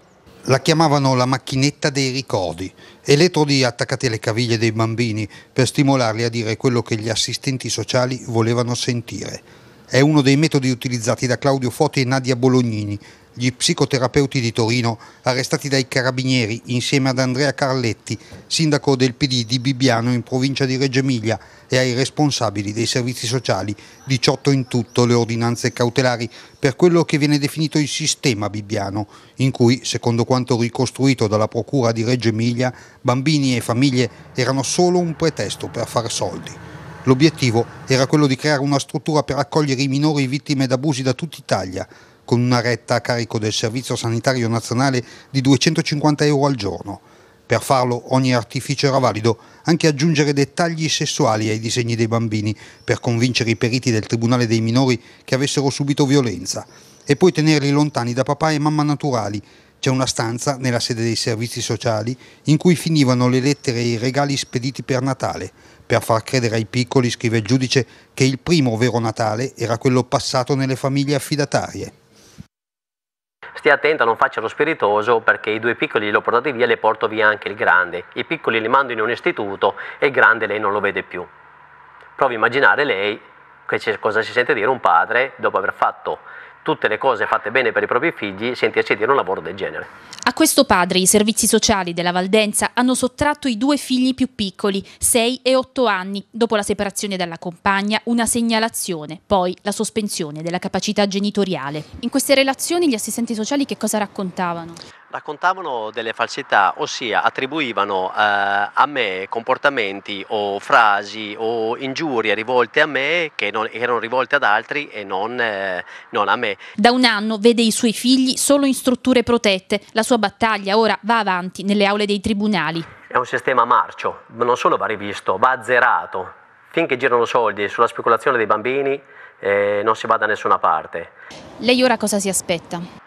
La chiamavano la macchinetta dei ricordi, elettrodi attaccati alle caviglie dei bambini per stimolarli a dire quello che gli assistenti sociali volevano sentire. È uno dei metodi utilizzati da Claudio Foti e Nadia Bolognini, gli psicoterapeuti di Torino arrestati dai carabinieri insieme ad Andrea Carletti, sindaco del PD di Bibbiano in provincia di Reggio Emilia, e ai responsabili dei servizi sociali, 18 in tutto le ordinanze cautelari per quello che viene definito il sistema bibbiano, in cui, secondo quanto ricostruito dalla Procura di Reggio Emilia, bambini e famiglie erano solo un pretesto per far soldi. L'obiettivo era quello di creare una struttura per accogliere i minori vittime d'abusi da tutta Italia, con una retta a carico del Servizio Sanitario Nazionale di 250 euro al giorno. Per farlo ogni artificio era valido, anche aggiungere dettagli sessuali ai disegni dei bambini per convincere i periti del Tribunale dei minori che avessero subito violenza e poi tenerli lontani da papà e mamma naturali. C'è una stanza nella sede dei servizi sociali in cui finivano le lettere e i regali spediti per Natale, per far credere ai piccoli, scrive il giudice, che il primo vero Natale era quello passato nelle famiglie affidatarie stia attento non faccia lo spiritoso perché i due piccoli li ho portati via e le porto via anche il grande. I piccoli li mando in un istituto e il grande lei non lo vede più. Provi a immaginare lei cosa si sente dire un padre dopo aver fatto tutte le cose fatte bene per i propri figli, sentirsi dire un lavoro del genere. A questo padre i servizi sociali della Valdenza hanno sottratto i due figli più piccoli, 6 e 8 anni, dopo la separazione dalla compagna, una segnalazione, poi la sospensione della capacità genitoriale. In queste relazioni gli assistenti sociali che cosa raccontavano? Raccontavano delle falsità, ossia attribuivano eh, a me comportamenti o frasi o ingiurie rivolte a me che non, erano rivolte ad altri e non, eh, non, a me. Da un anno vede i suoi figli solo in strutture protette, la sua battaglia ora va avanti nelle aule dei tribunali. È un sistema marcio, non solo va rivisto, va azzerato. Finché girano soldi sulla speculazione dei bambini eh, non si va da nessuna parte. Lei ora cosa si aspetta?